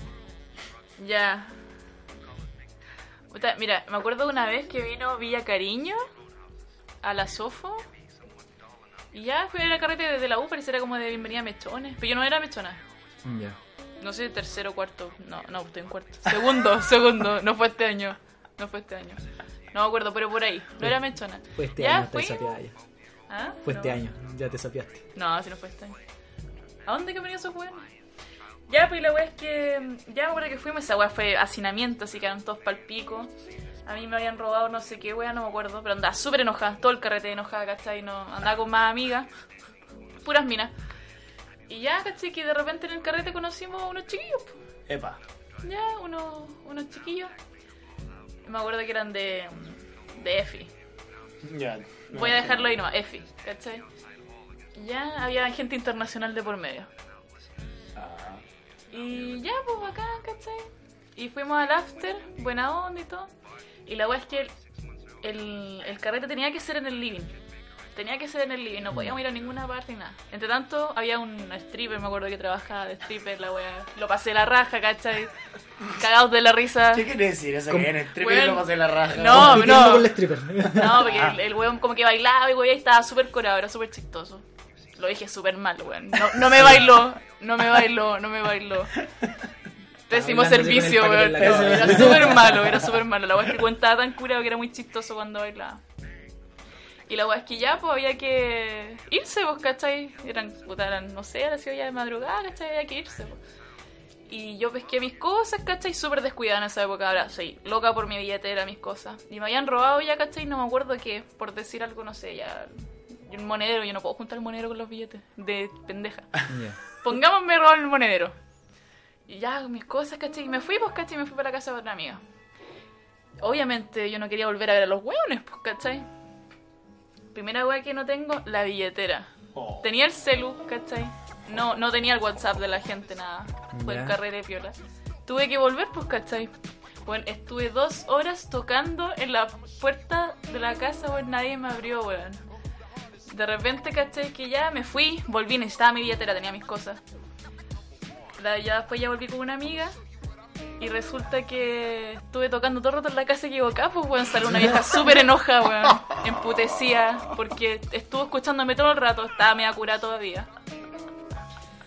Ya. Puta, Mira, me acuerdo una vez que vino Villa Cariño a la Sofo. Y ya fui a la carrete desde la U, pero era como de bienvenida a Mechones. Pero yo no era Mechona. Ya. No sé, tercero, cuarto. No, no, estoy en cuarto. Segundo, segundo. No fue este año. No fue este año. No me acuerdo, pero por ahí. No era Mechona. Fue este Ya, año, te fui. sapeada ya. ¿Ah? Fue este No. año, ya te sapeaste. No, si no fue este año. ¿A dónde que venían esos weones? Ya, pues y la wea es que. mm, Ya me acuerdo que fuimos, esa wea fue hacinamiento, así quedaron todos pal pico. A mí me habían robado no sé qué wea, no me acuerdo, pero andaba súper enojada, todo el carrete enojada, ¿cachai? No, andaba con más amigas, puras minas. Y ya, ¿cachai? Que de repente en el carrete conocimos a unos chiquillos, po. Epa. Ya, unos, unos chiquillos. Me acuerdo que eran de. de EFI. Ya. Voy a dejarlo ahí nomás, EFI, ¿cachai? Ya había gente internacional de por medio. Ah, Y ya, pues bacán, ¿cachai? Y fuimos al after, buena onda y todo. Y la wea es que el, el, el carrete tenía que ser en el living. Tenía que ser en el living, no podíamos ir a ninguna parte ni nada. Entre tanto, había un stripper, me acuerdo que trabajaba de stripper, la wea. Lo pasé la raja, ¿cachai? Cagados de la risa. ¿Qué quiere decir eso? Con- Que en el Bueno. triple lo pasé la raja. No, Compitiendo no. con la stripper. No, porque el, el weón como que bailaba y weón y estaba súper corado, era súper chistoso. Lo dije súper mal, weón. No, no me bailó, no me bailó, no me bailó. Pésimo bailando así con el servicio, paquete en weón. la cara. Era súper malo, era súper malo. La weón es que contaba tan curado que era muy chistoso cuando bailaba. Y la weón es que ya, pues había que irse, vos, ¿cachai? Eran, puta, eran, no sé, era sido ya de madrugada, ¿cachai? Había que irse, po. Y yo pesqué mis cosas, ¿cachai? Súper descuidada en esa época. Ahora soy loca por mi billetera, mis cosas. Y me habían robado ya, ¿cachai? No me acuerdo qué. Por decir algo, no sé, ya. y Un monedero, yo no puedo juntar el monedero con los billetes. De pendeja. Ya. Pongamos me robaron el monedero. Y ya, mis cosas, ¿cachai? Y me fui, pues, ¿cachai? Y me fui para la casa de otra amiga. Obviamente yo no quería volver a ver a los hueones, pues, ¿cachai? Primera hueá que no tengo, la billetera. Oh. Tenía el celu, ¿cachai? No, no tenía el WhatsApp de la gente, nada. Fue Ya. el carrete piola. Tuve que volver, pues, ¿cachai? Bueno, estuve dos horas tocando en la puerta de la casa, bueno, nadie me abrió, weón. De repente, ¿cachai? Que ya me fui, volví, necesitaba mi billetera, tenía mis cosas. La- ya después ya volví con una amiga. Y resulta que estuve tocando todo el rato en la casa equivocada, pues weón, salió una vieja súper enojada, weón, emputecía, porque estuvo escuchándome todo el rato, estaba media curada todavía.